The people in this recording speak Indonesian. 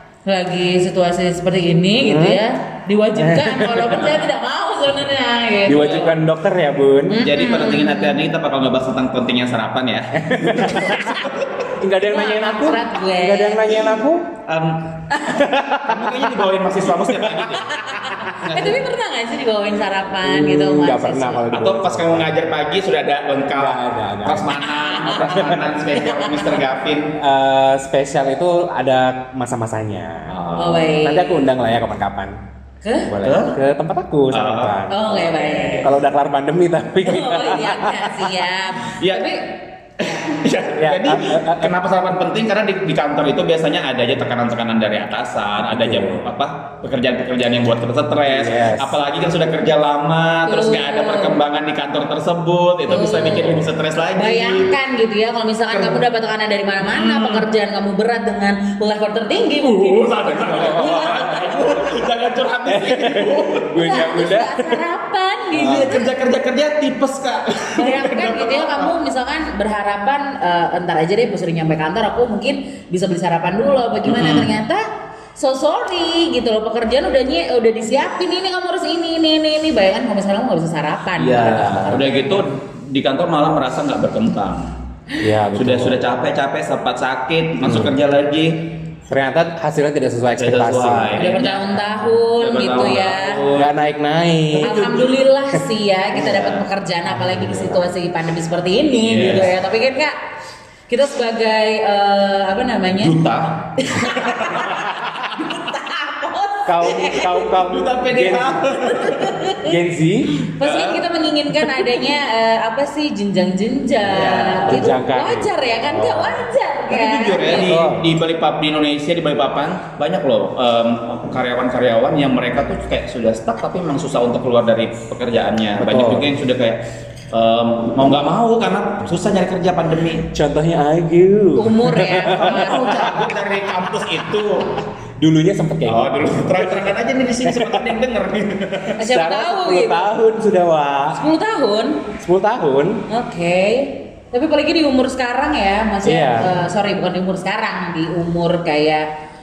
lagi situasi Hmm. seperti ini gitu ya, diwajibkan walaupun saya tidak mau sebenarnya gitu. Hmm. diwajibkan dokter ya bun Jadi pada tingin hati hari ini kita bakal ngebahas tentang pentingnya sarapan ya. nggak ada yang Wah, nanyain aku serat gue. nggak ada yang nanyain aku Em, kamu kayaknya dibawain mahasiswamu setiap hari deh. Eh tapi pernah nggak sih dibawain sarapan gitu? nggak mahasiswa? pernah kalau gitu Atau pas kamu ngajar pagi sudah ada lengkap Nggak ada, nggak ada. prasmanan, prasmanan spesial Mr. Gavin. Eh, spesial itu ada masa-masanya Oh, baik. nanti aku undang lah ya kapan-kapan Ke? boleh Ke? ke tempat aku sarapan Oh nggak baik. kalau udah kelar pandemi tapi Oh iya nggak siap. Iya. Tapi Ya, Ya, jadi eh, eh, eh. kenapa sarapan penting? Karena di, di kantor itu biasanya ada aja tekanan-tekanan dari atasan, ada aja apa pekerjaan-pekerjaan yang buat kita stres. Yes. Apalagi kan sudah kerja lama, terus nggak ada Betul. perkembangan di kantor tersebut, itu bisa Betul. bikin lebih stres lagi. bayangkan gitu ya kalau misalkan kamu Iya. dapat tekanan dari mana-mana, pekerjaan kamu berat dengan level tertinggi mungkin. Hmm. Uh, sadar. Jangan curhat di sini. Bu. gue Nggak, nya terus udah nggak sarapan gitu. Iya kerja kerja kerja tipes kak. Bayangkan gitu ya kamu misalkan berharapan eh, entar aja deh pusri nyampe kantor aku mungkin bisa beli sarapan dulu apa gimana Hmm. ternyata so sorry gitu loh pekerjaan udah nye, udah disiapin ini kamu harus ini ini ini ini bayangkan kalau misalnya kamu nggak bisa sarapan Iya. Iya. Udah gitu di kantor malah merasa nggak berkembang. iya betul. Hmm. Sudah sudah capek capek sempat sakit masuk kerja lagi. ternyata hasilnya tidak sesuai ekspektasi sesuai. udah bertahun-tahun Udah gitu ya bertahun-tahun. nggak Iya. naik-naik Alhamdulillah sih ya kita dapat pekerjaan apalagi di situasi pandemi seperti ini Yes. gitu ya. Tapi kan kak kita sebagai eh, apa namanya Duta. kau kau kau Duta Gen, PDH. Gen Z Pasti kan kita menginginkan adanya eh, apa sih Iya, jenjang-jenjang gitu. jenjang kan. Wajar ya kan? Enggak wajar Oh. Tapi kan? jujur ya di, Betul. di balik pub di Indonesia di balik papan banyak loh em, karyawan-karyawan yang mereka tuh kayak sudah stuck tapi memang susah untuk keluar dari pekerjaannya. Banyak Betul. juga yang sudah kayak em, mau nggak mau karena susah nyari kerja pandemi. contohnya Ayu Umur ya. Aku cabut dari kampus itu Dulunya sempet kayak Oh, gitu. dulu terang-terangan aja nih di sini siapa tahu ada yang denger. Siapa tahu gitu. 10 tahun sudah, Wak. 10 tahun. 10 tahun. Oke. Tapi apalagi di umur sekarang ya, masih Iya. eh, sorry bukan di umur sekarang, di umur kayak